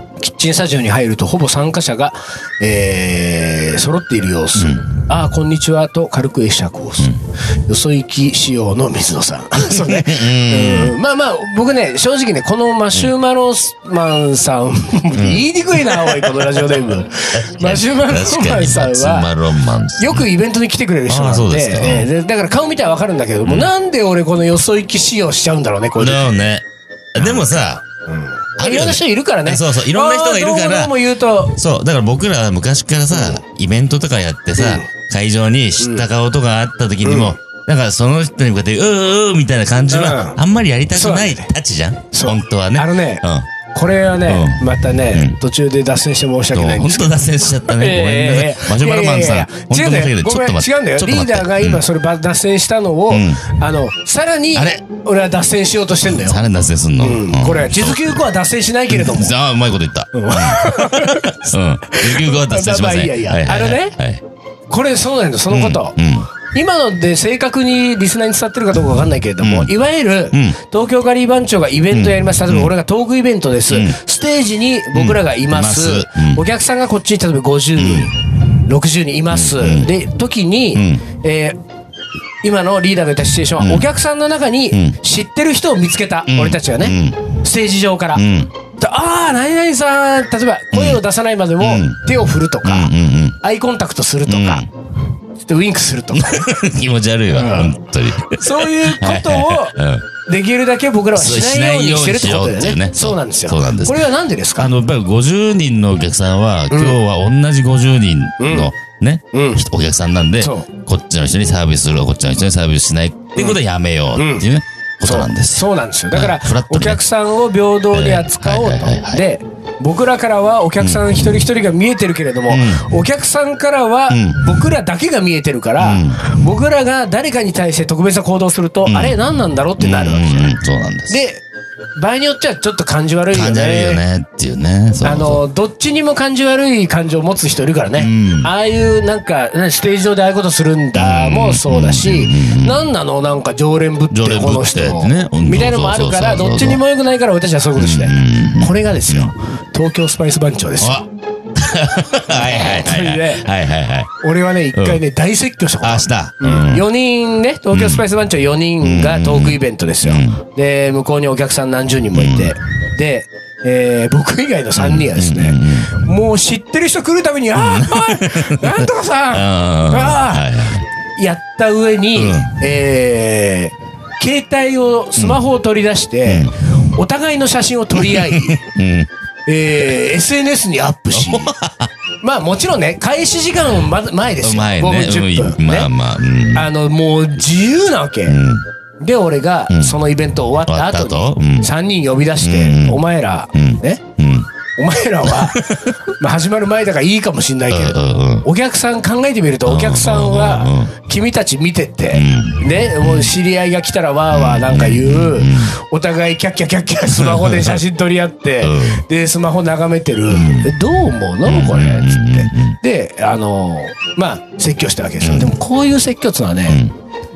キッチンスタジオに入るとほぼ参加者が、えー、揃っている様子。 「ああこんにちは」と軽く会釈をする、よそ行き仕様の水野さ んそうね、うんまあまあ僕ね正直ねこのマシュマロマンさん、 言いにくいなおいこのラジオ ネームマシュマロ確かマンに、さんマシュはマロマン。よくイベントに来てくれる人なあーそんうでですかえーでだから顔見たらわかるんだけども、なんで俺このよそ行き仕様しちゃうんだろうねこういう時だよね。でもさ、あるいろんよねな人いるからねそうそういろんな人がいるからあーどうもどうも言うとそう、だから僕らは昔からさ、イベントとかやってさ、会場に知った顔とかあった時にも、なんかその人に向かって、うーうーみたいな感じは、うんあんまりやりたくないそうだたちじゃん、そう本当はね。あのねうん。これはね、うんまたね、途中で脱線して申し訳ないん本ですけ当ど。脱線しちゃったね。ごめんなさい。マシュマロマンいやさいん、やいや本当申し訳ないけど、ちょっと待違っうんだて。よ。ちょっリと待ーってダーが今うんそれば脱線したのを、んあの、さらにあれ、俺は脱線しようとしてんだよ。さらに脱線すんの。うんうんこれ、地図急行は脱線しないけれども。 ああ、うまいこと言った。うん。琉球語は脱線しません。まあまあいいやはいやははあのねはい。これ、そうなんだよ、そのこと。今ので正確にリスナーに伝わってるかどうかわかんないけれども、いわゆる、東京ガリバン長がイベントやります。例えば俺がトークイベントです。ステージに僕らがいます。いますうんお客さんがこっちに例えば50人、60人います。で、時に、えー今のリーダーが言ったシチュエーションは、お客さんの中に知ってる人を見つけた、俺たちがね、ステージ上から。んでああ、何々さん、例えば声を出さないまでも手を振るとか、うん。うんアイコンタクトするとか、でウインクすると か、うん。気持ち悪いわ、本当に。そういうことうん。をできるだけ僕らはそうしないようにしてるってことだしないようにしようっていようねね。そうなんですよ。そうなんですこれはなんでですあかの、やっぱり50人のお客さんは、今日は同じ50人のね、うん人お客さんなんで、そこっちの人にサービスするわ、こっちの人にサービスしないっていうことはやめようっていうね、ことなんですよ。そうなんですよ。だかはらいフラットおにね客さんを平等に扱おうはいはいはいはと。いで、僕らからはお客さん一人一人が見えてるけれども、お客さんからは僕らだけが見えてるから、僕らが誰かに対して特別な行動すると、あれ何なんだろうってなるわけじゃうんなうい。んそうなんです。で、場合によってはちょっと感じ悪いよね。感じ悪いよねっていうね。そうそうあのどっちにも感じ悪い感情を持つ人いるからね、うんああいうなんかなステージ上でああいうことするんだもそうだし、なんなのなんか常連ぶって常連ぶってこの人ねうんみたいなのもあるからそうそうそうそうどっちにも良くないから俺たちはそういうことしない、これがですよ東京スパイス番長 ですよあはいはいはい はい。はいはいはい。俺はね一回ね、大説教したことああ、るした。うん。 4人ね、東京スパイス番長4人がトークイベントですよ。で、向こうにお客さん何十人もいて。で、えー僕以外の3人はですね、もう知ってる人来るために、ああ、なんとか さん、はあいはいあ、やった上に、うんえー携帯を、スマホを取り出して、お互いの写真を撮り 合い、うん。えー SNS にアップ し、まあもちろんね、開始時間はまだ前ですうよ。ま5い分ね。 10うん分。ねまあまあ。うんあの、もう自由なわけ。で、俺が、そのイベント終わった終わっ後た後うんに、3人呼び出して、お前ら、ね、うん。お前ら は、まあ始まる前だからいいかもしんないけれどうんうんうん、お客さん考えてみると、お客さんうんうんうんは、君たち見てて、ね、もう知り合いが来たらわーわーなんか言う、お互いキャッキャキャッキャスマホで写真撮り合って、で、スマホ眺めてる。えどう思うのこれ、つって。で、あのー、まあ、説教したわけですよ。でも、こういう説教っていうのはね、